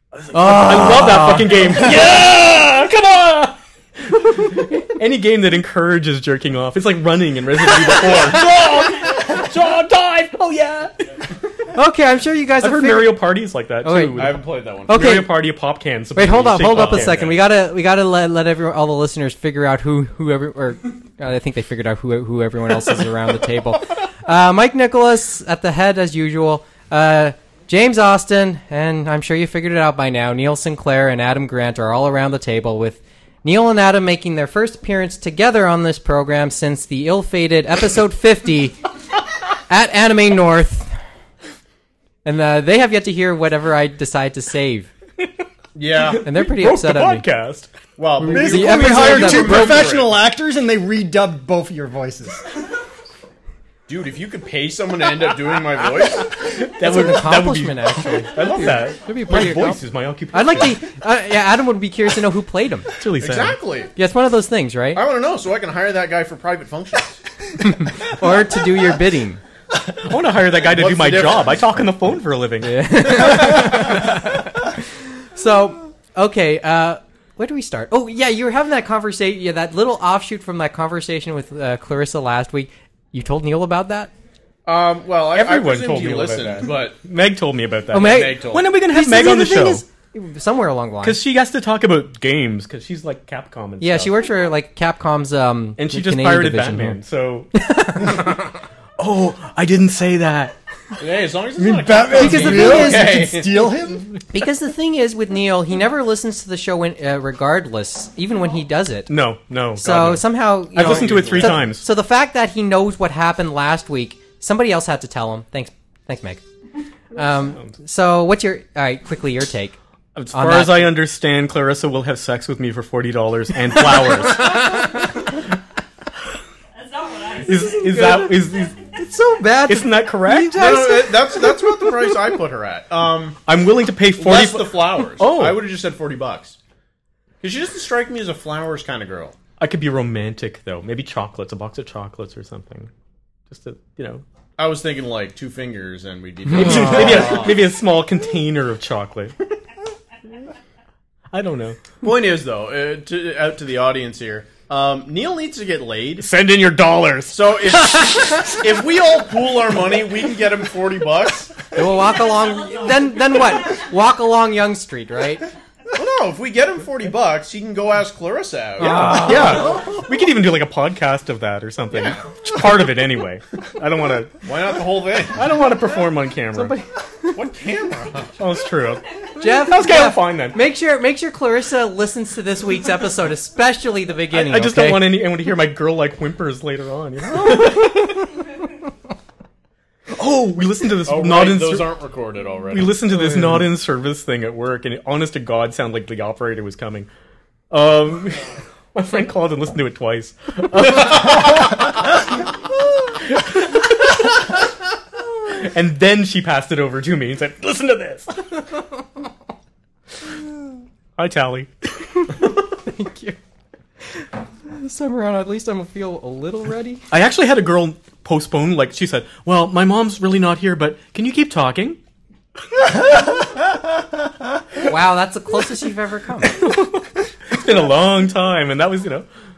I love Uh-huh. that fucking game. yeah, come on. Any game that encourages jerking off, it's like running in Resident Evil Four. John, John, dive! Oh yeah. Okay, I'm sure you guys I've have heard figured- Mario parties like that too. Oh, wait. I haven't played that one. Okay. Mario Party, pop cans. Wait, hold up, Shake hold up a pop second. cans. We gotta, we gotta let let everyone, all the listeners, figure out who who every, or uh, I think they figured out who who everyone else is around the table. Uh, Mike Nicholas at the head as usual. Uh, James Austin, and I'm sure you figured it out by now. Neil Sinclair and Adam Grant are all around the table with Neil and Adam making their first appearance together on this program since the ill-fated episode 50 at Anime North. And uh, they have yet to hear whatever I decide to save, Yeah. and they're pretty Broke upset the at me. podcast. Well, but The Basically, we episode hired that two we broke- professional actors and they redubbed both of your voices. dude, if you could pay someone to end up doing my voice, That That's would, that would an be. accomplishment, actually. I love that. That'd be My pretty voice is my occupation. I'd like to. Uh, yeah, Adam would be curious to know who played him. It's really sad. exactly. Yeah, it's one of those things, right? I want to know so I can hire that guy for private functions. Or to do your bidding. I want to hire that guy to do What's my the difference? job. I talk on the phone for a living. So, okay, uh, where do we start? Oh, yeah, you were having that conversation. Yeah, that little offshoot from that conversation with uh, Clarissa last week. You told Neil about that? Um, well, I, Everyone I presumed told you me about listened, that. but Meg told me about that. Oh, Meg- Meg told When me. are we going to have See, Meg on the, thing show? is- somewhere along the line. Because she has to talk about games because she's like Capcom and Yeah, stuff. she worked for like Capcom's. Um, and she just Canadian pirated division Batman. here. So, oh, I didn't say that. Hey, as long as it's not a Batman's Because the real. thing is- you Okay. can steal him. Because the thing is with Neil, he never listens to the show when, uh, regardless, even when he does it. No, no. So God, no. somehow you I've know, listened to it three so, times. So the fact that he knows what happened last week, somebody else had to tell him. Thanks, thanks, Meg. Um, so what's your all right? Quickly, your take. as on far that- as I understand, Clarissa will have sex with me for forty dollars and flowers. That's not what I said. is is that is, is It's so bad. isn't that correct? No, no, that- that's that's what the price I put her at. Um, I'm willing to pay forty. less the flowers. Oh. I would have just said forty bucks. Because she doesn't strike me as a flowers kind of girl. I could be romantic though. Maybe chocolates, a box of chocolates or something. just to you know I was thinking like two fingers, and we'd be. maybe a, maybe a small container of chocolate. I don't know. Point is, though, uh, to, out to the audience here, um, Neil needs to get laid. Send in your dollars. So if if we all pool our money, we can get him forty bucks. They will walk along. Then then what? Walk along Young Street, right? Well, no, if we get him forty bucks, he can go ask Clarissa out. yeah, we could even do like a podcast of that or something. Part of it anyway. I don't want to. Why not the whole thing? I don't want to perform on camera. What camera? Oh, it's true. Jeff, That was kind Jeff, of fine then. Make sure make sure Clarissa listens to this week's episode, especially the beginning. I just okay? don't want any, anyone to hear my girl like whimpers later on. You know? oh, we listened to this Oh, not right, in those ser- aren't recorded already. we listened to this not in service thing at work, and it, honest to God, sounded like the operator was coming. Um, my friend called and listened to it twice. and then she passed it over to me and said, "Listen to this." Hi, Tally. Thank you. This time around, at least I'm gonna feel a little ready. I actually had a girl postpone, like, she said, Well, my mom's really not here, but can you keep talking? Wow, that's the closest you've ever come. It's been a long time, and that was, you know,